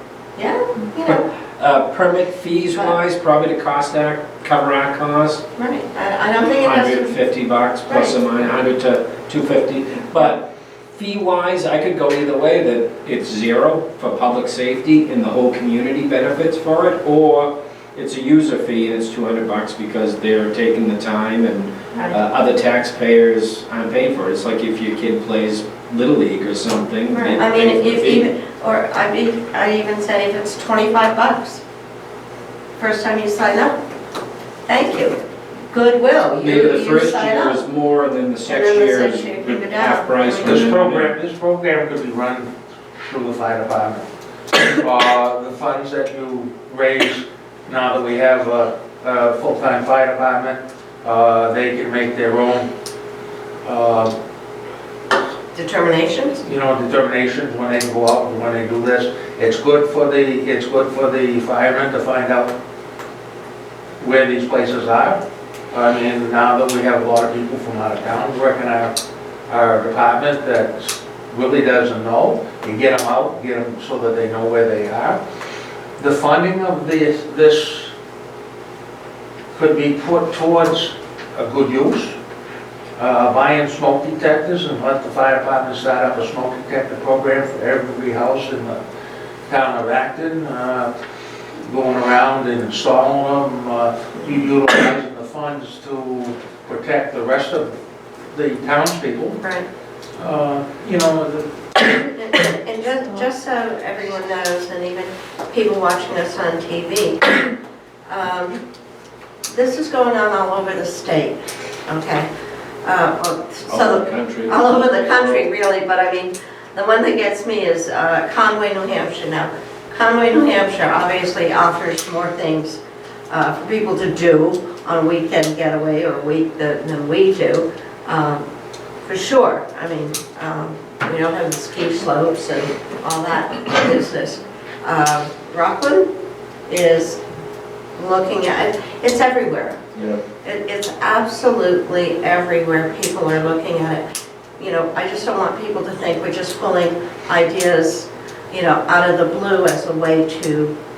Yeah, you know, Uh, permit fees wise, probably to cost that, cover our cost, right, I, I don't think it hundred has and to, fifty bucks, plus or minus, hundred to two fifty. But fee wise, I could go either way, that it's zero for public safety and the whole community benefits for it, or it's a user fee and it's two hundred bucks because they're taking the time and uh, right, other taxpayers aren't paying for it. It's like if your kid plays Little League or something. they right. I mean, pay if for the if fee. even, or I'd be, I'd even say if it's twenty-five bucks, first time you sign up, thank you. Goodwill, Maybe you, the you first sign year up. is more and then the then next the year next is year, keep it half down. price. This and This then- program, this program could be run through the fire department. Uh, The funds that you raise, now that we have a, a full-time fire department, uh, they can make their own, uh, Determinations, you know, determinations when they go out and when they do this. It's good for the, it's good for the firemen to find out where these places are. I mean, now that we have a lot of people from out of town working our, our department that really doesn't know, you get them out, get them so that they know where they are. The funding of this, this could be put towards a good use uh, buying smoke detectors and let the fire department start up a smoke detector program for every house in the town of Acton, uh, going around and installing them, uh, utilizing the funds to protect the rest of the townspeople. right. Uh, You know, the- And and just, just so everyone knows, and even people watching us on TV, um, this is going on all over the state, okay? Uh, well, All over So, the country. all over the country, really, but I mean, the one that gets me is uh, Conway, New Hampshire. Now, Conway, New Hampshire obviously offers more things uh, for people to do on a weekend getaway or week than than we do, um, for sure. I mean, um, we don't have the ski slopes and all that business. Um, Rockland is looking at, it's everywhere. Yeah. It, it's absolutely everywhere, people are looking at it. You know, I just don't want people to think we're just pulling ideas, you know, out of the blue as a way to,